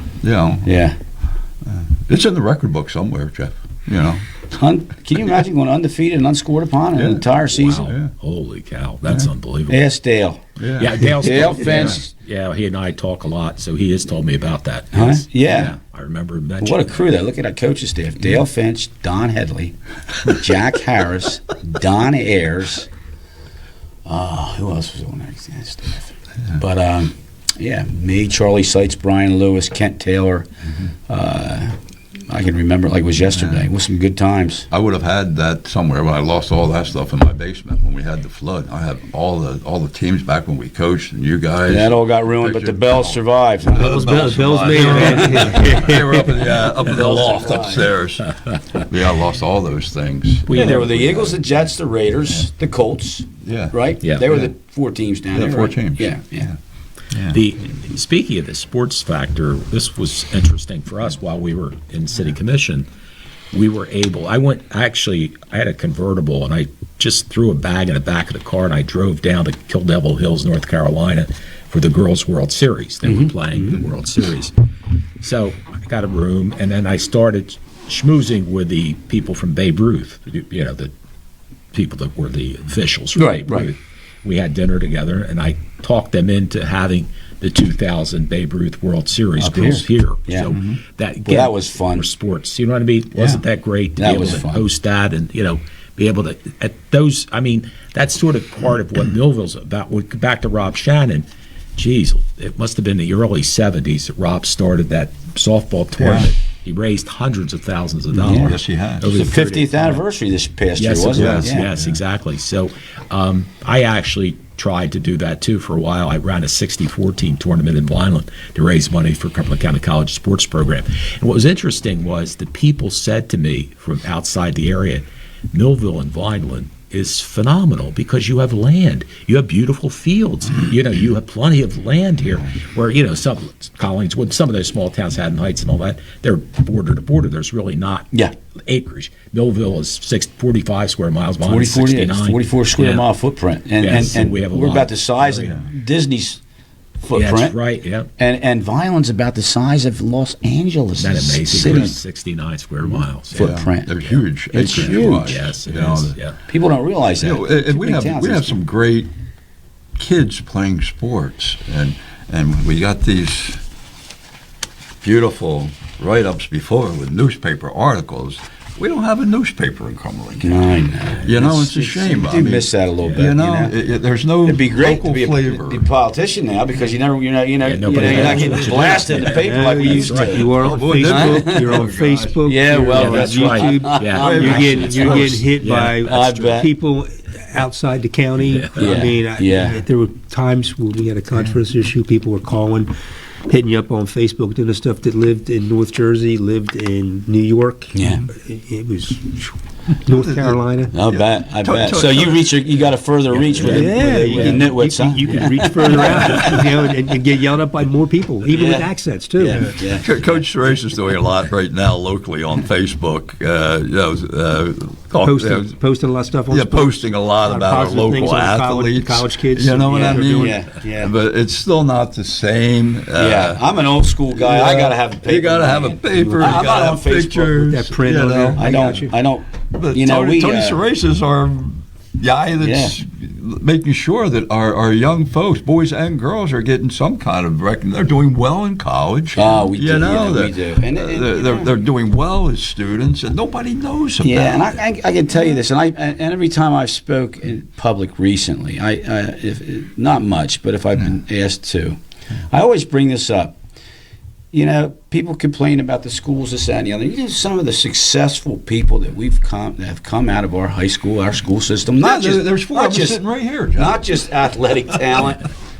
you know, Yeah. it's in the record book somewhere, Jeff. You know. Un- can you imagine going undefeated and unscored upon in Yeah. an entire season? Yeah. Holy cow, that's unbelievable. Ask Dale. Yeah, Dale's Dale yeah. Fence. Yeah, he and I talk a lot, so he has told me about that. Huh? Yes. Yeah. I remember him What mentioning. a crew there. Look at our coaching staff. Dale Finch, Don Headley, Jack Harris, Don Ayers. Uh, who else was on that staff? But um, yeah, me, Charlie Seitz, Brian Lewis, Kent Taylor. Uh, I can remember it like it was yesterday. It was some good times. I would have had that somewhere, but I lost all that stuff in my basement when we had the flood. I have all the all the teams back when we coached and you guys. that all got ruined, but the Bells survived. The huh? Bill's- bells Bill's survived. made it. they were up in the, uh, up in the Bells loft survived. upstairs. Yeah, I lost all those things. We yeah, there never- were the Eagles, the Jets, the Raiders, the Colts, Yeah. right? Yeah. They were Yeah. the four teams down Yeah, there. four right? teams. Yeah, yeah. The speaking of the sports factor, this was interesting for us while we were in city commission. We were able. I went actually. I had a convertible, and I just threw a bag in the back of the car, and I drove down to Kill Devil Hills, North Carolina, for the Girls World Series. They Mm-hmm. were playing the World Series, so I got a room, and then I started schmoozing with the people from Babe Ruth. You you know, the people that were the officials. from Right, Babe right. Ruth. We had dinner together, and I talked them into having the 2000 Babe Ruth World Series Up girls here. here. Yeah. Mm-hmm. So that Well, that was fun. For sports, you know what I mean? Wasn't that great to That be able was to fun. host that and you know be able to at those? I mean, that's sort of part of what Millville's about. We- Back to Rob Shannon. Geez, it must have been the early 70s that Rob started that softball tournament. He raised hundreds of thousands of Mm-hmm. dollars. Yes, he has. over It the was the 30 50th anniversary this past year, Yes, wasn't it was. it? Yeah. Yes, exactly. So um, I actually tried to do that too for a while. I ran a 64 team tournament in Vineland to raise money for Cumberland County College sports program. And what was interesting was the people said to me from outside the area, Millville and Vineland is phenomenal because you have land. You have beautiful fields. You know, you have plenty of land here where, you know, some Collingswood, some of those small towns, Haddon Heights and all that, they're border to border. There's really not Yeah. acreage. Millville is six, 45 square miles. Mine 40, is 48, 69. 44 square Yeah. mile footprint. And, Yeah, and, so and we have a are lot. Oh, about the size of Yeah. Disney's Yeah, footprint. that's right. Yeah. And, and Vineland's about the size of Los Angeles Isn't that amazing? city. 69 square miles. Foot- Yeah. Print. They're huge. It's acreage huge. wise, Yes, it you know, is. the- Yeah. People don't realize that. You know, and- and we Big have towns we and have stuff. some great kids playing sports, and and we got these beautiful write-ups before with newspaper articles. We don't have a newspaper in Cumberland. County. I know. You know, it's a shame. You I do mean, miss that a little bit. You know, it- it- there's no It'd be great to local be a, flavor. be a politician now because you never, you know, you know, Yeah, you know nobody you're not knows getting what you blasted in do. the paper like we Yeah, used that's to. You are on Boy, that's- Facebook. You're on Facebook. Yeah, you're well, on that's right. YouTube. Yeah. You're getting It's you're worse. getting hit Yeah, I by bet. people outside the county. Yeah. I mean, I, Yeah. there were times when we had a conference issue. People were calling, hitting you up on Facebook, doing the stuff that lived in North Jersey, lived in New York. Yeah. it, it was North Carolina. I bet, I To- bet. to- So you to- reach, your, you got a further reach with, Yeah, it, with, yeah. the nitwits, huh? You can reach further out, you know, and, and get yelled at by more people, even with Yeah. accents too. yeah, yeah. Co- Coach Therace is doing a lot right now locally on Facebook. Uh, you know, uh, talk- Posting, uh, posting a lot of stuff on yeah, sports. posting a lot lot of about our positive things local about college- athletes, college kids. You know what Yeah, I they're mean? doing it. Yeah. But it's still not the same. Uh, Yeah, I'm an old school guy. I gotta have a paper. You gotta have a man. paper. I- you I'm gotta not on have Facebook with pictures. that print you on there. know. I I don't. got you. I don't. But you know, Tony, we. Tony uh, Cerise is our guy that's making sure that our, our young folks, boys and girls, are getting some kind of recognition. They're doing well in college. Oh, we you do, Know, yeah, we they're- do. And- and- they're, they're, they're doing well as students, and nobody knows about yeah, and I, it. I, I can tell you this, and I and every time I've spoke in public recently, I, I if not much, but if I've been asked to, I always bring this up. You know, people complain about the schools, this, that, and the other. You know, some of the successful people that we've come that have come out of our high school, our school system. Not Yeah, just there- there's four not of them just- sitting right here, John. Not just athletic talent.